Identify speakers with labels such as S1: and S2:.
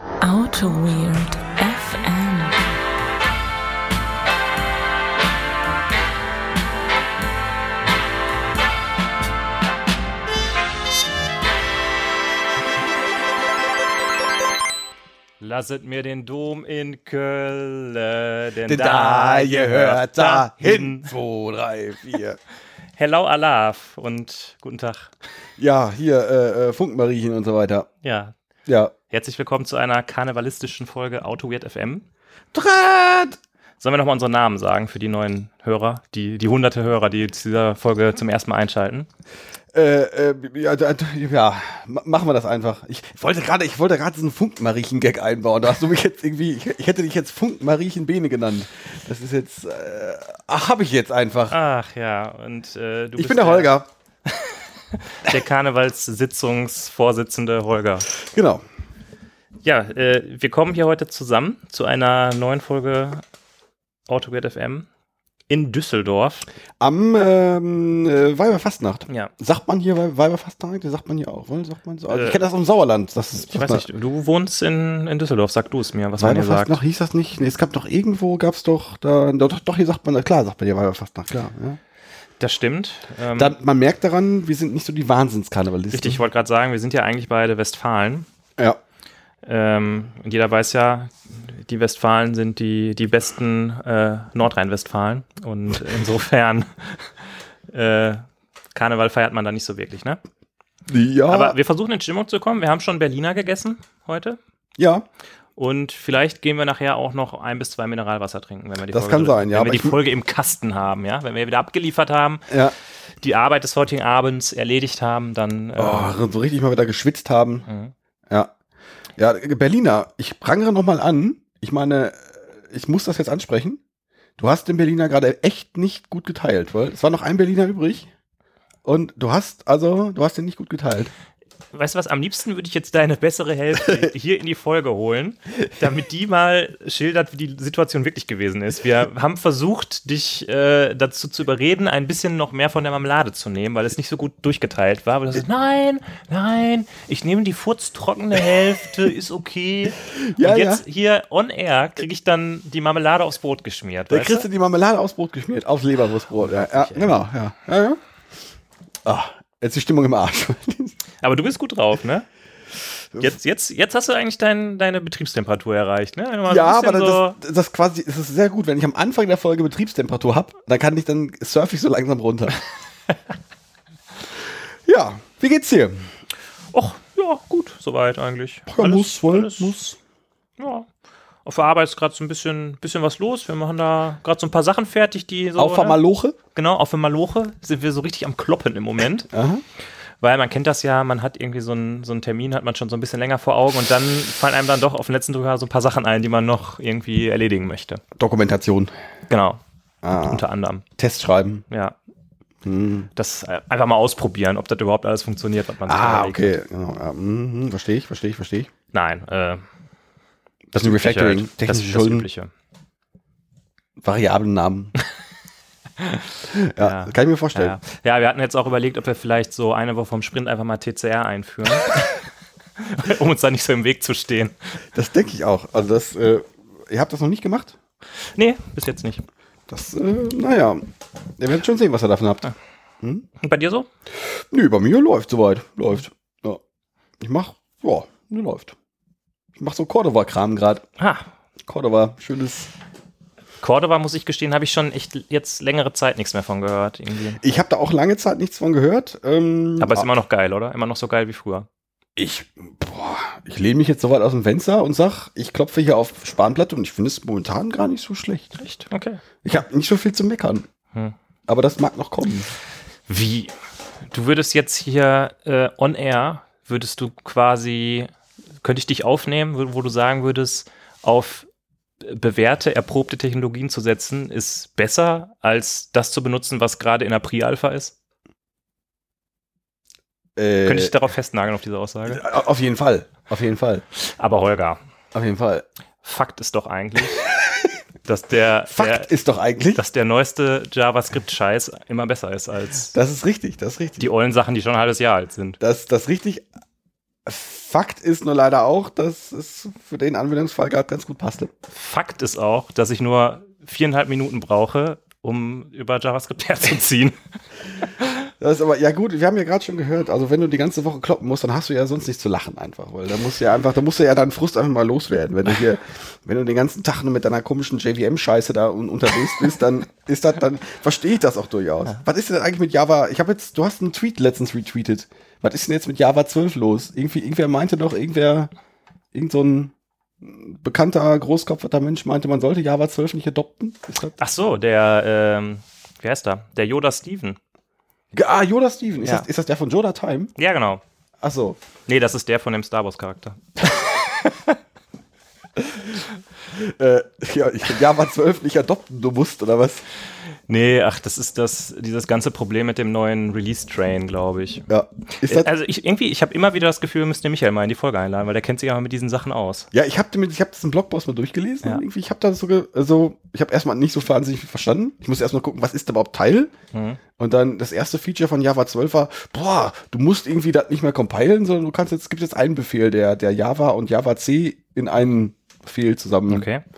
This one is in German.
S1: Auto Weird FM.
S2: Lasset mir den Dom in Köln, denn,
S3: Denn da gehört da hin. 2, 3, 4.
S2: Hello Alaf und guten Tag.
S3: Ja, hier, äh, äh, Funkmariechen und so weiter.
S2: Ja,
S3: Ja.
S2: herzlich willkommen zu einer karnevalistischen Folge Auto Weird FM.
S3: Draht!
S2: Sollen wir nochmal unseren Namen sagen für die neuen Hörer, die, die hunderte Hörer, die zu dieser Folge zum ersten Mal einschalten?
S3: Äh, äh, ja, ja, ma- machen wir das einfach. Ich wollte gerade, ich wollte gerade diesen Funkmariechen-Gag einbauen. Da hast du mich jetzt irgendwie, ich, ich hätte dich jetzt Funkmariechen-Bene genannt. Das ist jetzt, äh, ach, hab ich jetzt einfach.
S2: Ach ja, und äh, du
S3: ich bin der Holger.
S2: Der Karnevalssitzungsvorsitzende Holger.
S3: Genau.
S2: Ja, äh, wir kommen hier heute zusammen zu einer neuen Folge AutoGate FM in Düsseldorf.
S3: Am ähm, äh, Weiberfastnacht.
S2: Ja,
S3: Sagt man hier Wei- Weiberfastnacht? Sagt man hier auch, oder? Sagt man so? Also
S2: Äh,
S3: ich kenne das aus dem Sauerland. Das ist,
S2: ich weiß nicht, du wohnst in, in Düsseldorf, sag du es mir, was man hier sagt.
S3: Weiberfastnacht hieß das nicht? Nee, es gab doch irgendwo, gab's doch, da, doch, doch, hier sagt man, klar, sagt man hier Weiberfastnacht, klar. Ja.
S2: Das stimmt. Ähm,
S3: Da, man merkt daran, wir sind nicht so die Wahnsinnskarnevalisten.
S2: richtig, ich wollte gerade sagen, wir sind ja eigentlich beide Westfalen.
S3: Ja.
S2: Ähm, und jeder weiß ja, die Westfalen sind die, die besten äh, Nordrhein-Westfalen. Und insofern äh, Karneval feiert man da nicht so wirklich, ne?
S3: Ja.
S2: Aber wir versuchen in Stimmung zu kommen. Wir haben schon Berliner gegessen heute.
S3: ja.
S2: Und vielleicht gehen wir nachher auch noch ein bis zwei Mineralwasser trinken, wenn wir die,
S3: Das
S2: Folge,
S3: kann sein, ja,
S2: wenn wir die Folge im Kasten haben, ja. Wenn wir wieder abgeliefert haben,
S3: Ja.
S2: die Arbeit des heutigen Abends erledigt haben, dann äh,
S3: Oh, so richtig mal wieder geschwitzt haben.
S2: Mhm.
S3: Ja. Ja, Berliner, ich prangere nochmal an. Ich meine, ich muss das jetzt ansprechen. Du hast den Berliner gerade echt nicht gut geteilt, weil es war noch ein Berliner übrig. Und du hast, also, du hast den nicht gut geteilt.
S2: Weißt du was, am liebsten würde ich jetzt deine bessere Hälfte hier in die Folge holen, damit die mal schildert, wie die Situation wirklich gewesen ist. Wir haben versucht, dich äh, dazu zu überreden, ein bisschen noch mehr von der Marmelade zu nehmen, weil es nicht so gut durchgeteilt war. Aber du sagst, nein, nein, ich nehme die furztrockene Hälfte, ist okay.
S3: Ja,
S2: Und jetzt hier on air kriege ich dann die Marmelade aufs Brot geschmiert.
S3: Da kriegst
S2: du?
S3: die Marmelade aufs Brot geschmiert, aufs Leberwurstbrot. Ja, ja genau, ja. ja, ja. Ah, jetzt die Stimmung im Arsch.
S2: Aber du bist gut drauf, ne? Jetzt, jetzt, jetzt hast du eigentlich dein, deine Betriebstemperatur erreicht, ne? Mal
S3: ja, aber
S2: so
S3: das, das quasi, es ist sehr gut, wenn ich am Anfang der Folge Betriebstemperatur habe, dann kann ich, dann surfe ich so langsam runter. ja, wie geht's dir?
S2: Och, ja, gut, soweit eigentlich.
S3: Ja, muss, wohl,
S2: alles,
S3: muss.
S2: Ja. Auf der Arbeit ist gerade so ein bisschen, bisschen was los. Wir machen da gerade so ein paar Sachen fertig, die so.
S3: Auf der
S2: ne?
S3: Maloche?
S2: Genau, auf der Maloche sind wir so richtig am Kloppen im Moment.
S3: Aha.
S2: Weil man kennt das ja, man hat irgendwie so einen, so einen Termin, hat man schon so ein bisschen länger vor Augen und dann fallen einem dann doch auf den letzten Drücker so ein paar Sachen ein, die man noch irgendwie erledigen möchte.
S3: Dokumentation.
S2: Genau,
S3: Ah,
S2: unter anderem.
S3: Test schreiben.
S2: Ja.
S3: Hm.
S2: Das äh, einfach mal ausprobieren, ob das überhaupt alles funktioniert, was man sich
S3: Ah, okay. Genau. Ja, mhm, verstehe ich, verstehe ich, verstehe ich.
S2: Nein, äh,
S3: Das ist ein Refactoring.
S2: halt.
S3: Technische
S2: das, das
S3: Schulden,
S2: Übliche.
S3: variablen Namen. ja,
S2: Ja.
S3: kann ich mir vorstellen.
S2: Ja. ja, wir hatten jetzt auch überlegt, ob wir vielleicht so eine Woche vom Sprint einfach mal TCR einführen. um uns da nicht so im Weg zu stehen.
S3: Das denke ich auch. Also das, äh, ihr habt das noch nicht gemacht?
S2: Nee, bis jetzt nicht.
S3: Das, äh, naja, ihr werdet schon sehen, was ihr davon habt.
S2: Und bei dir so?
S3: Nö, bei mir läuft soweit. Läuft. Ja. Ich mach, ja, läuft. Ich mach so Cordova-Kram gerade.
S2: Ah,
S3: Cordova, schönes.
S2: Cordova, muss ich gestehen, habe ich schon echt jetzt längere Zeit nichts mehr von gehört. Irgendwie.
S3: Ich habe da auch lange Zeit nichts von gehört. Ähm,
S2: Aber ist immer noch geil, oder? Immer noch so geil wie früher.
S3: ich, boah, ich lehne mich jetzt so weit aus dem Fenster und sag, ich klopfe hier auf Spanplatte und ich finde es momentan gar nicht so schlecht.
S2: Echt? Okay.
S3: Ich habe nicht so viel zu meckern.
S2: Hm.
S3: Aber das mag noch kommen.
S2: Wie? Du würdest jetzt hier äh, on air, würdest du quasi, könnte ich dich aufnehmen, wo, wo du sagen würdest, auf bewährte, erprobte Technologien zu setzen, ist besser, als das zu benutzen, was gerade in der Pre-Alpha ist?
S3: Äh,
S2: Könnte ich darauf festnageln, auf diese Aussage?
S3: auf jeden Fall. Auf jeden Fall.
S2: Aber Holger,
S3: Auf jeden Fall.
S2: Fakt ist doch eigentlich, dass der,
S3: Fakt
S2: der
S3: ist doch eigentlich,
S2: dass der neueste JavaScript-Scheiß immer besser ist als
S3: das ist richtig, das ist richtig.
S2: die ollen Sachen, die schon ein halbes Jahr alt sind.
S3: Das, das richtig. Fakt ist nur leider auch, dass es für den Anwendungsfall gerade ganz gut passte.
S2: Fakt ist auch, dass ich nur viereinhalb Minuten brauche, um über JavaScript herzuziehen.
S3: Das ist aber, ja gut, wir haben ja gerade schon gehört, also wenn du die ganze Woche kloppen musst, dann hast du ja sonst nicht zu lachen einfach, weil da musst du ja einfach, da musst du ja deinen Frust einfach mal loswerden. Wenn du hier, wenn du den ganzen Tag nur mit deiner komischen JVM-Scheiße da un unterwegs bist, dann ist das, dann verstehe ich das auch durchaus. Was ist denn eigentlich mit Java? Ich habe jetzt, du hast einen Tweet letztens retweetet. Was ist denn jetzt mit Java 12 los? Irgendwie, irgendwer meinte doch, irgendwer, irgend so ein bekannter, großkopferter Mensch meinte, man sollte Java 12 nicht adopten.
S2: Ach so, der, ähm, wie heißt der? Der Yoda Steven.
S3: Ah, Yoda Steven. Ist,
S2: Ja.
S3: das, ist das der von Yoda Time?
S2: Ja, genau.
S3: Ach so.
S2: Nee, das ist der von dem Star Wars-Charakter.
S3: Äh, ja, ich Java 12 nicht adopten, du musst, oder was?
S2: Nee, ach, das ist das, dieses ganze Problem mit dem neuen Release-Train, glaube ich.
S3: Ja.
S2: Also ich irgendwie, ich habe immer wieder das Gefühl, wir müssen den Michael mal in die Folge einladen, weil der kennt sich ja mit diesen Sachen aus.
S3: ja, ich habe ich hab diesen Blogpost mal durchgelesen.
S2: Ja.
S3: Irgendwie, ich habe da so, also, ich habe erstmal nicht so wahnsinnig verstanden. Ich muss erstmal gucken, was ist da überhaupt Teil?
S2: Mhm.
S3: Und dann das erste Feature von Java 12 war, boah, du musst irgendwie das nicht mehr compilen, sondern du kannst jetzt, es gibt jetzt einen Befehl, der, der Java und Java C in einen Befehl zusammen,
S2: Okay.